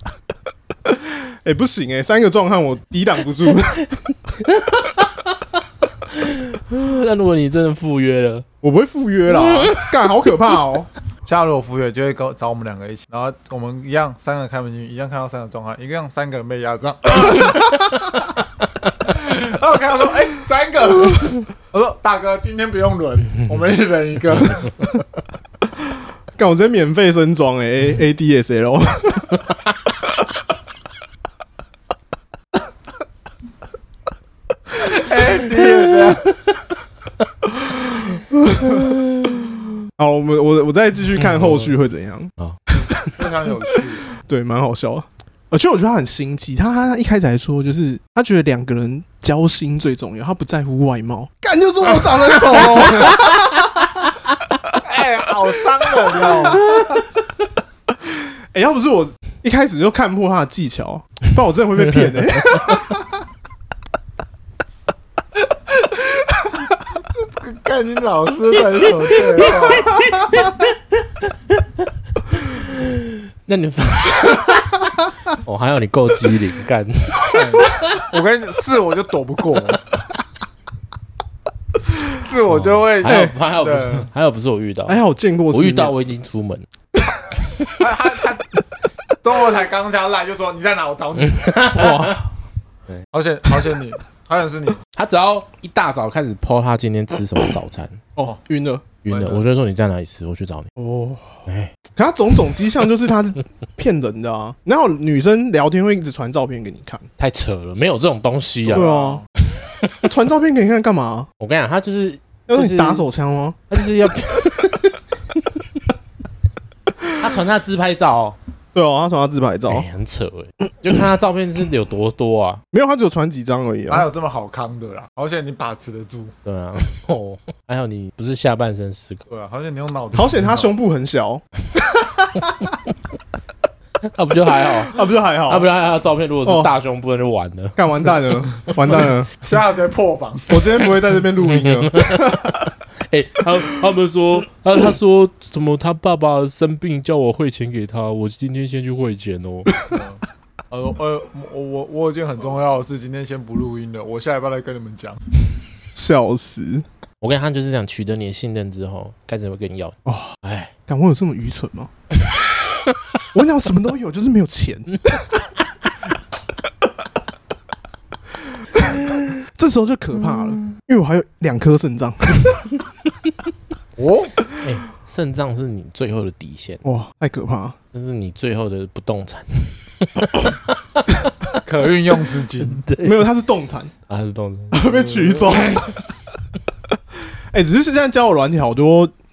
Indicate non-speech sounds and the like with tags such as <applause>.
哎、不行哎、三个壮汉我抵挡不住。那如果你真的赴约了，我不会赴约啦，干好可怕哦！下如果服务员就会跟我找我们两个一起，然后我们一样三个开门进去，一样看到三个状况，一个让三个人被压着。然后我看到说：“哎、三个。”我说：“大哥，今天不用轮，我们一人一个。 <laughs> 干我直接免费升装哎、欸、，A D S L，哎，你也这样。好，我们我我再继续看后续会怎样，非常有趣。对，蛮好笑的。而且我觉得他很心机，他他一开始还说，就是他觉得两个人交心最重要，他不在乎外貌。干就是我长得丑、哦哎、好伤人哦！哎、要不是我一开始就看破他的技巧，不然我真的会被骗的、 <laughs> 欸。看你老师很手对话，那你 <laughs> 哦，还有你够机灵，干我跟你是我就躲不过，是我就 <laughs> 会。哦还好还好不哎对是还好不是我遇到，哎呀，我见过世我面，遇到我已经出门，他他他中午才刚下来就说你在哪，我 <laughs> 找你。哇，好险好险你，好险是你。他只要一大早开始 po 他今天吃什么早餐，哦，晕了晕了，完了我就说你在哪里吃，我去找你，哦。哎，可他种种迹象就是他是骗人的啊，然后女生聊天会一直传照片给你看，太扯了，没有这种东西啊对，啊，传照片给你看干嘛、啊我跟你讲，他就是要让就你是打手枪吗？他就是要。 <laughs> 他传他自拍照、哦，对哦，他传他自拍照哎、，很扯哎、就看他照片是有多多啊，没有，他只有传几张而已哪哎啊。有这么好康的啦？好险你把持得住，对啊， <laughs> 哦，还有你不是下半身思考，对啊，好险你用脑子。好险，他，胸部很 <laughs> 小，那、不就还好，啊，不就还那、好？不就还好，照片如果是哦大胸部那就完了，干完蛋了，完蛋了！现在直接破防。我今天不会在这边录音了。 <laughs> 哎、他他们说，他他说什么？他爸爸生病叫我汇钱给他，我今天先去汇钱 <laughs> 哦。呃呃，我我我有件很重要的事，今天先不录音了，我下礼拜来跟你们讲。笑死！我跟你讲他就是想取得你的信任之后，开始会跟你要哦哎，敢我有这么愚蠢吗？ <laughs> 我跟你讲，什么都有，就是没有钱。 <laughs> 这时候就可怕了，因为我还有两颗肾脏，哦，肾脏是你最后的底线，哇，太可怕了！这是你最后的不动 <laughs> 产，可运用资 <laughs> 金，没有，他是动产，啊，是 <laughs> 动 <laughs> 产。被取走。哎、只是现在交友软体好多